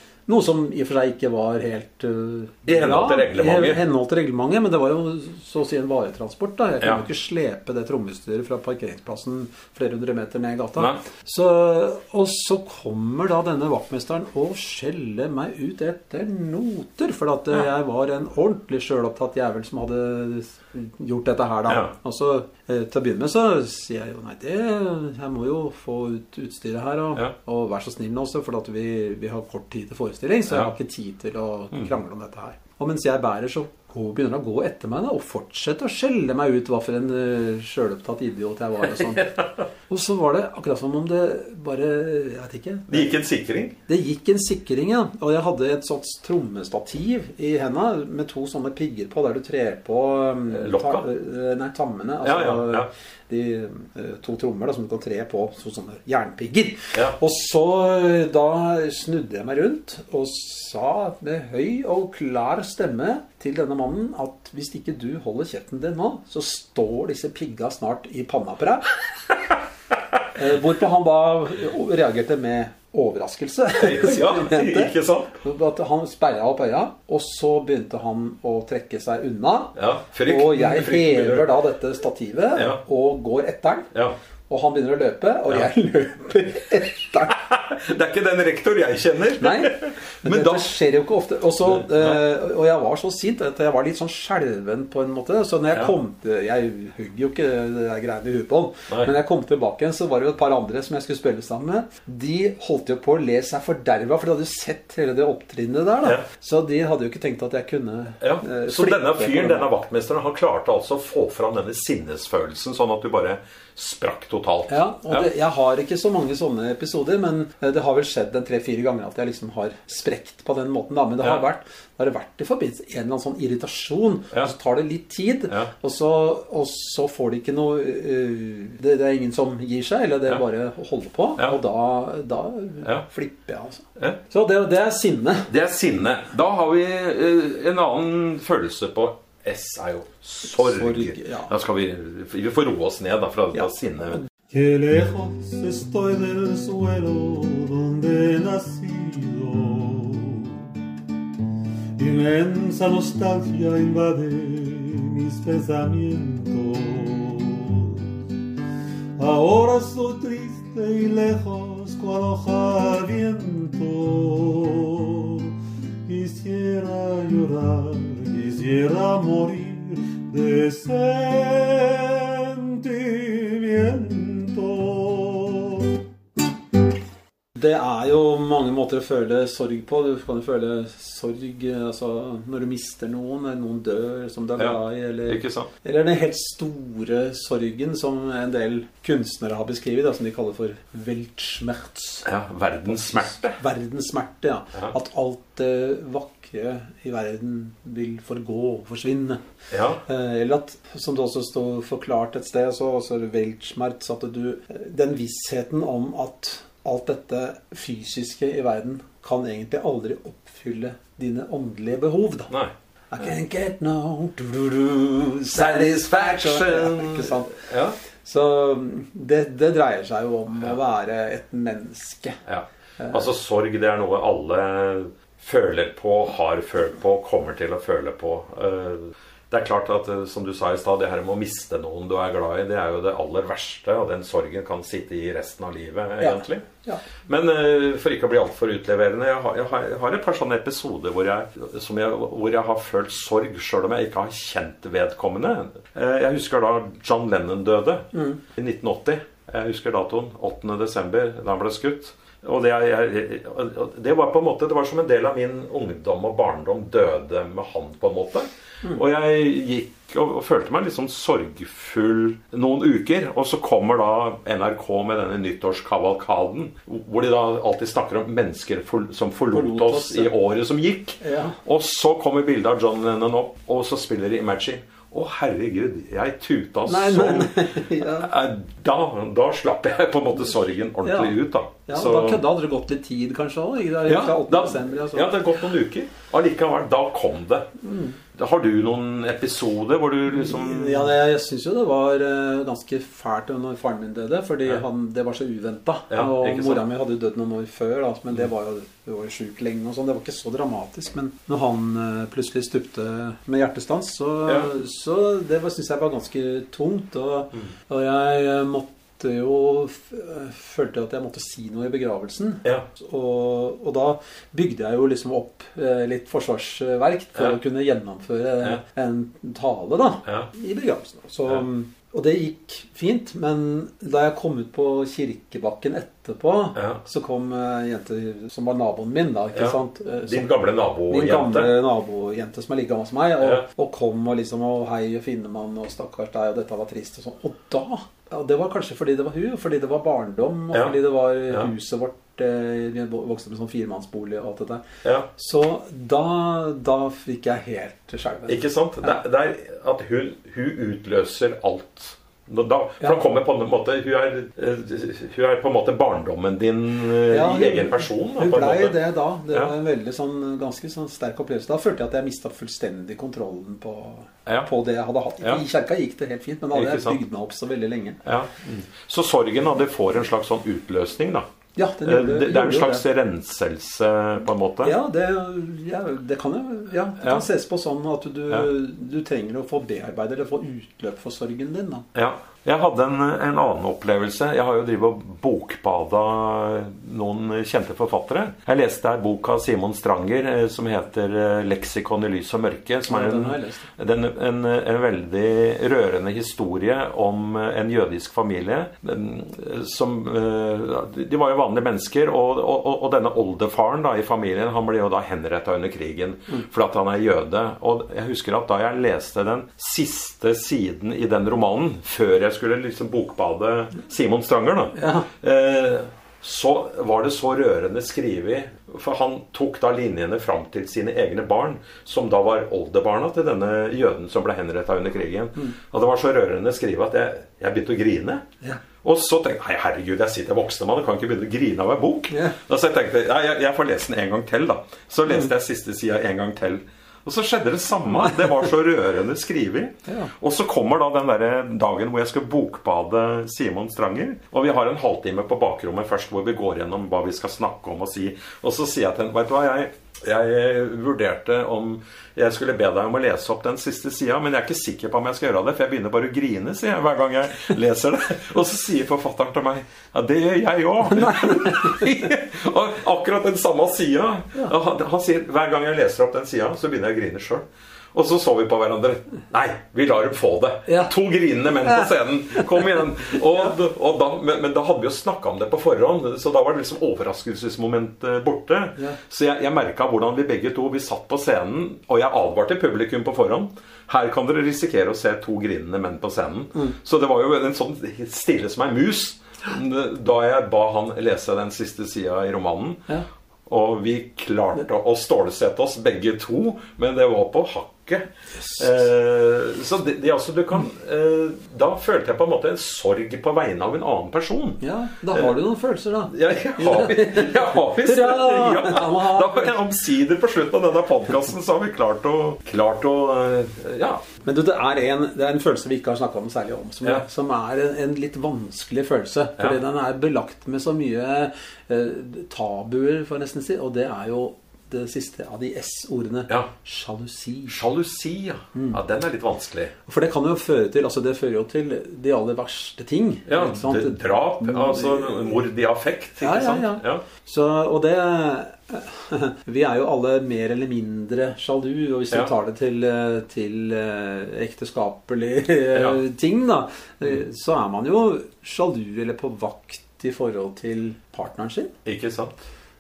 Noe som i og for seg ikke var helt øh, I henhold til bra. reglementet. I henhold til reglementet, men det var jo så å si en varetransport. da. Jeg kunne Ja. jo ikke slepe det trommestyret fra parkeringsplassen flere hundre meter ned i gata. Nei. Så, og så kommer da denne vaktmesteren og skjeller meg ut etter noter. For at øh, jeg var en ordentlig sjølopptatt jævel som hadde gjort dette her, da. Ja. Og så eh, til å begynne med så sier jeg jo nei, det Jeg må jo få ut utstyret her. Og, Ja. og vær så snill nå også, for at vi, vi har kort tid til forestilling. Så jeg Ja. Mm. har ikke tid til å krangle om dette her. Og mens jeg bærer, så går- begynner han å gå etter meg da, og fortsetter å skjelle meg ut hva for en uh, sjølopptatt idiot jeg var. Og sånn. Og så var det akkurat som om det bare Jeg vet ikke. Det gikk en sikring. Det gikk en sikring, ja. Og jeg hadde et sånt trommestativ i henda med to sånne pigger på der du trer på um, Lokka? ta- eh, nei, tammene. Ja, Altså ja, ja. de eh, to trommer da, som du kan tre på, to sånne jernpigger. Ja. Og så eh, da snudde jeg meg rundt og sa med høy og klar stemme til denne mannen at hvis ikke du holder kjeften din nå, så står disse pigga snart i panna på deg. Eh, Hvorpå han da reagerte med overraskelse. Ja, ikke sant? At han sperra opp øya, og så begynte han å trekke seg unna. Ja, frykt, og jeg frykt, hever da dette stativet Ja. og går etter den. Ja. Og han begynner å løpe, og jeg løper etter den. Det er ikke den rektor jeg kjenner. Nei, men, Men dette da skjer jo ikke ofte. Og, så, eh, og jeg var så sint at jeg var litt sånn skjelven på en måte. Så når jeg Ja. kom til Jeg hugger jo ikke det der greiene i huet på Nei. han. Men jeg kom tilbake igjen, så var det jo et par andre som jeg skulle spille sammen med. De holdt jo på å le seg forderva, for de hadde jo sett hele det opptrinnet der. da Ja. Så de hadde jo ikke tenkt at jeg kunne ja. eh, Så flippe denne på fyren, det. denne vaktmesteren, han klarte altså å få fram denne sinnesfølelsen, sånn at du bare sprakk totalt. Ja, og Ja. Det, jeg har ikke så mange sånne episoder, men eh, det har vel skjedd en tre-fire ganger at jeg liksom har sprekt på den måten. da, Men det har, Ja. vært, det har vært i forbindelse med en eller annen sånn irritasjon. Ja. Og så tar det litt tid, Ja. og, så, og så får de ikke noe eh, det, det er ingen som gir seg, eller det Ja. bare holder på. Ja. Og da, da Ja. flipper jeg, altså. Ja. Så det, det er sinne. Det er sinne. Da har vi eh, en annen følelse på S er jo sorg. Sorg, ja. Da skal vi, vi får roe oss ned da fra dette sinnet. Qué lejos estoy del suelo donde he nacido. Inmensa nostalgia invade mis pensamientos. Ahora soy triste y lejos cual hoja al viento. Quisiera llorar, quisiera morir de sentimiento. Det er jo mange måter å føle sorg på. Du kan jo føle sorg eh, altså, når du mister noen, eller noen dør som du er Ja, glad i, eller Ikke sant? Eller den helt store sorgen som en del kunstnere har beskrevet, da, som de kaller for Weltschmerz. Ja, verdens smerte. Verdens smerte, ja. Ja. At alt det vakre i verden vil forgå, forsvinne. Ja. Eh, Eller at, som det også sto forklart et sted, så også Weltschmerz, at du eh, Den vissheten om at alt dette fysiske i verden kan egentlig aldri oppfylle dine åndelige behov, da. Nei. I can get no du-du-du, satisfaction. Ikke sant? Ja. Så det, det dreier seg jo om å være et menneske. ja. Altså, sorg det er noe alle føler på, har følt på, kommer til å føle på. Eh, Det er klart at, eh, som du sa i stad, det her med å miste noen du er glad i, det er jo det aller verste, og den sorgen kan sitte i resten av livet, Ja. egentlig. Ja. Men eh, for ikke å bli altfor utleverende jeg har, jeg, har, jeg har et par sånne episoder hvor jeg, som jeg, hvor jeg har følt sorg, sjøl om jeg ikke har kjent vedkommende. Eh, jeg husker da John Lennon døde i 1980. Jeg husker datoen. 8. desember, da han ble skutt. Og det, jeg, jeg- det var på en måte Det var som en del av min ungdom og barndom døde med han, på en måte. Mm. Og jeg gikk og, og følte meg litt sånn sorgfull noen uker. Og så kommer da NRK med denne nyttårskavalkaden, hvor de da alltid snakker om mennesker for, som forlot, Forlot oss, oss i ja. året som gikk. Ja. Og så kommer bildet av John Lennon opp, og så spiller de Imagine. Å, herregud, jeg tuta Nei, så nei, nei. Ja. Eh, Da, da slapp jeg på en måte sorgen ordentlig Ja. ut, da. Ja, Så- Da kødda hadde det gått litt tid, kanskje? Også, ikke? Da, ja, fra 8. da, desember, altså. Mm. ja, det har gått noen uker. Allikevel, da kom det. Har du noen episoder hvor du liksom Ja, det, jeg syns jo det var eh, ganske fælt når faren min døde, fordi Ja. han, det var så uventa. Ja, og ikke sant? Mm. mora mi hadde jo dødd noen år før, da, men det var jo hun var jo sjuk lenge. og sånn, Det var ikke så dramatisk. Men når han eh, plutselig stupte med hjertestans, så, Ja. Mm. så det syns jeg var ganske tungt. Og, og jeg eh, måtte jo f- eh, Følte at jeg måtte si noe i begravelsen. Ja. Og, og da bygde jeg jo liksom opp eh, litt forsvarsverk for Ja. å kunne gjennomføre Ja. en tale, da Ja. i begravelsen. Så, Ja. Og det gikk fint, men da jeg kom ut på kirkebakken etterpå, Ja. så kom ei jente som var naboen min, da, ikke Ja. sant? Eh, som- Din gamle min nabojente. gamle nabojente som er like gammel som meg, og, Ja. og kom og liksom og 'Hei, Finnemann', og 'Stakkars deg', og 'Dette var trist', og sånn. Og da ja, Det var kanskje fordi det var hun, og fordi det var barndom, og Ja. fordi det var Ja. huset vårt eh, Vi vokste opp i sånn firemannsbolig og alt dette. Ja. Så da, da fikk jeg helt skjelven. Ikke sant? Det, er- det er at hun, hun utløser alt. Da, da- for Ja. da kommer på en måte Hun er, eh, hun er på en måte barndommen din eh, Ja, i egen person. Da, Hun på en blei måte. det da. Det Ja. var en veldig sånn, ganske sånn sterk opplevelse. Da følte jeg at jeg mista fullstendig kontrollen på, Ja. på det jeg hadde hatt. Ja. I kjerka gikk det helt fint, men da hadde Ikke jeg sant. bygd meg opp så veldig lenge. Ja. Så sorgen da, det får en slags sånn utløsning, da. Ja, den Eh, gjorde, Det, det er en gjorde jo slags det. renselse, på en måte. Ja, det, ja, det kan jo ja, det Ja. kan ses på sånn at du, Ja. du trenger å få bearbeidet eller få utløp for sorgen din. Da. Ja. Jeg hadde en, en annen opplevelse. Jeg har jo drevet og bokbada noen kjente forfattere. Jeg leste ei bok av Simon Stranger eh, som heter eh, 'Leksikon i lys og mørke'. Som Ja, er den en, har jeg lest. den- en, en veldig rørende historie om eh, en jødisk familie eh, som eh, De var jo vanlige mennesker, og, og, og- og denne oldefaren da, i familien han ble jo da henretta under krigen fordi at han er jøde. Og jeg husker at da jeg leste den siste siden i den romanen, før jeg skulle liksom bokbade Simon Stranger, da eh, så var det så rørende skrevet. For han tok da linjene fram til sine egne barn, som da var oldebarna til denne jøden som ble henretta under krigen. Mm. Og det var så rørende skrevet at jeg, jeg begynte å grine. Ja. Og så tenkte jeg nei, herregud, jeg sitter voksen mann, jeg kan ikke begynne å grine av en bok. Ja. Da så jeg tenkte nei, jeg, jeg får lese den en gang til, da. Så leste jeg siste sida en gang til. Og så skjedde det samme. Det var så rørende skrevet. Ja. Og så kommer da den der dagen hvor jeg skal bokbade Simon Stranger. Og vi har en halvtime på bakrommet først hvor vi går gjennom hva vi skal snakke om og si. Og så sier jeg til henne Vet du hva, jeg, jeg vurderte om jeg skulle be deg om å lese opp den siste sida, men jeg er ikke sikker på om jeg skal gjøre det, for jeg begynner bare å grine, sier jeg hver gang jeg leser det. Og så sier forfatteren til meg Ja, det gjør jeg òg. og akkurat den samme sida. Han, han sier hver gang jeg leser opp den sida, så begynner jeg å grine sjøl. Og så så vi på hverandre. Nei, vi lar dem få det. Ja. To grinende menn på scenen. Kom igjen. Og, og da, men, men da hadde vi jo snakka om det på forhånd, så da var det liksom overraskelsesmomentet borte. Ja. Så jeg, jeg merka hvordan vi begge to Vi satt på scenen, og jeg advarte publikum på forhånd. Her kan dere risikere å se to grinende menn på scenen. Mm. Så det var jo en sånn stille som ei mus da jeg ba han lese den siste sida i romanen. Ja. Og vi klarte å stålsette oss begge to, men det var på hakket. Eh, så det, det er altså, du kan eh, Da følte jeg på en måte en sorg på vegne av en annen person. Ja, da Eh. har du noen følelser, da. Jeg, jeg har, jeg har visst Hurra! ja, Da var jeg omsider på slutten av denne podkasten, så har vi klart å, klart å eh, Ja. Men du, det er en, det er en følelse vi ikke har snakka særlig om, som, Ja. som er en, en litt vanskelig følelse. Fordi Ja. den er belagt med så mye eh, tabuer, får jeg nesten si. Og det er jo det siste av de S-ordene. Ja. Sjalusi. Sjalusi, ja. Mm. ja. Den er litt vanskelig. For det kan jo føre til altså det fører jo til de aller verste ting. Ja, ikke sant? Mm. det- Drap, altså mord i affekt, ikke Ja, ja, sant? ja. Så, og det Vi er jo alle mer eller mindre sjalu, og hvis Ja. du tar det til, eh, til eh, ekteskapelige eh, Ja. ting, da, eh, så er man jo sjalu eller på vakt i forhold til partneren sin. Ikke sant?